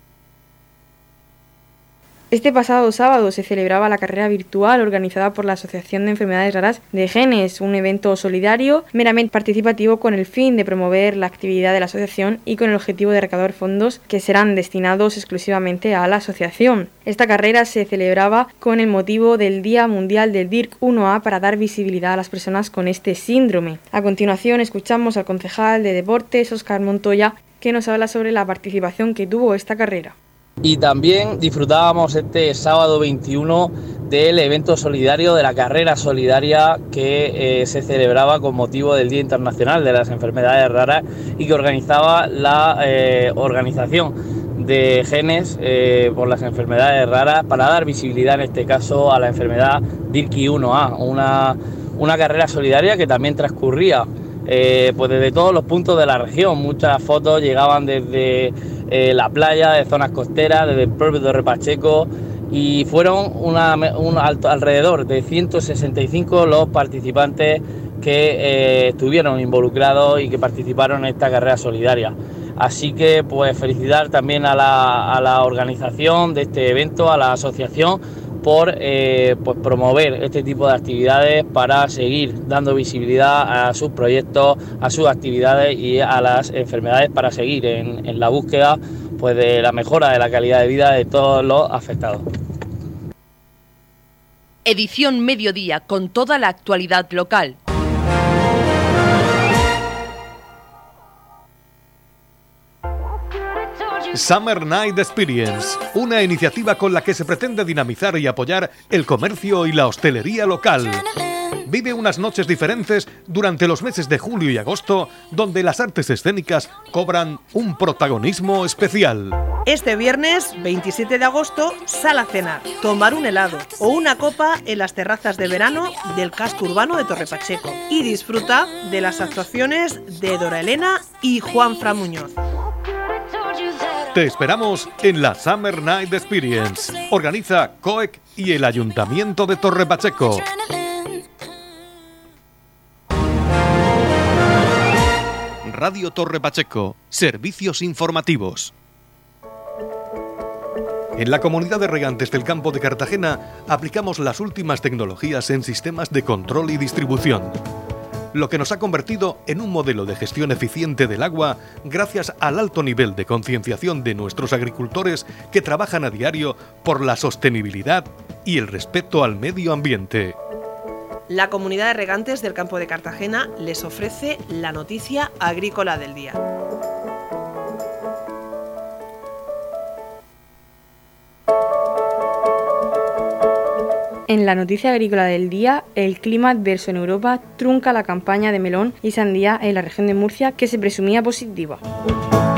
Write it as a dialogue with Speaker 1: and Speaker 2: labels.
Speaker 1: Este pasado sábado se celebraba la carrera virtual organizada por la Asociación de Enfermedades Raras de Genes, un evento solidario meramente participativo con el fin de promover la actividad de la asociación y con el objetivo de recaudar fondos que serán destinados exclusivamente a la asociación. Esta carrera se celebraba con el motivo del Día Mundial del DIRC 1A para dar visibilidad a las personas con este síndrome. A continuación escuchamos al concejal de Deportes, Oscar Montoya, que nos habla sobre la participación que tuvo esta carrera.
Speaker 2: Y también disfrutábamos este sábado 21 del evento solidario, de la carrera solidaria que eh, se celebraba con motivo del Día Internacional de las Enfermedades Raras y que organizaba la eh, organización de genes eh, por las enfermedades raras para dar visibilidad en este caso a la enfermedad DIRKI 1A, una, una carrera solidaria que también transcurría pues desde todos los puntos de la región. Muchas fotos llegaban desde eh, la playa, de zonas costeras, desde el propio Torre Pacheco y fueron una, un alrededor de 165 los participantes que eh, estuvieron involucrados y que participaron en esta carrera solidaria. Así que pues felicitar también a la, a la organización de este evento, a la asociación por eh, pues, promover este tipo de actividades para seguir dando visibilidad a sus proyectos, a sus actividades y a las enfermedades para seguir en, la búsqueda pues, de la mejora de la calidad de vida de todos los afectados.
Speaker 3: Edición Mediodía con toda la actualidad local.
Speaker 4: Summer Night Experience, una iniciativa con la que se pretende dinamizar y apoyar el comercio y la hostelería local. Vive unas noches diferentes durante los meses de julio y agosto, donde las artes escénicas cobran un protagonismo especial.
Speaker 5: Este viernes 27 de agosto, sal a cenar, tomar un helado o una copa en las terrazas de verano del casco urbano de Torre Pacheco y disfruta de las actuaciones de Dora Elena y Juan Fra Muñoz.
Speaker 4: Te esperamos en la Summer Night Experience. Organiza COEC y el Ayuntamiento de Torre Pacheco. Radio Torre Pacheco, servicios informativos. En la comunidad de regantes del campo de Cartagena aplicamos las últimas tecnologías en sistemas de control y distribución, lo que nos ha convertido en un modelo de gestión eficiente del agua gracias al alto nivel de concienciación de nuestros agricultores que trabajan a diario por la sostenibilidad y el respeto al medio ambiente.
Speaker 5: La comunidad de regantes del campo de Cartagena les ofrece la noticia agrícola del día.
Speaker 1: En la noticia agrícola del día, el clima adverso en Europa trunca la campaña de melón y sandía en la región de Murcia que se presumía positiva.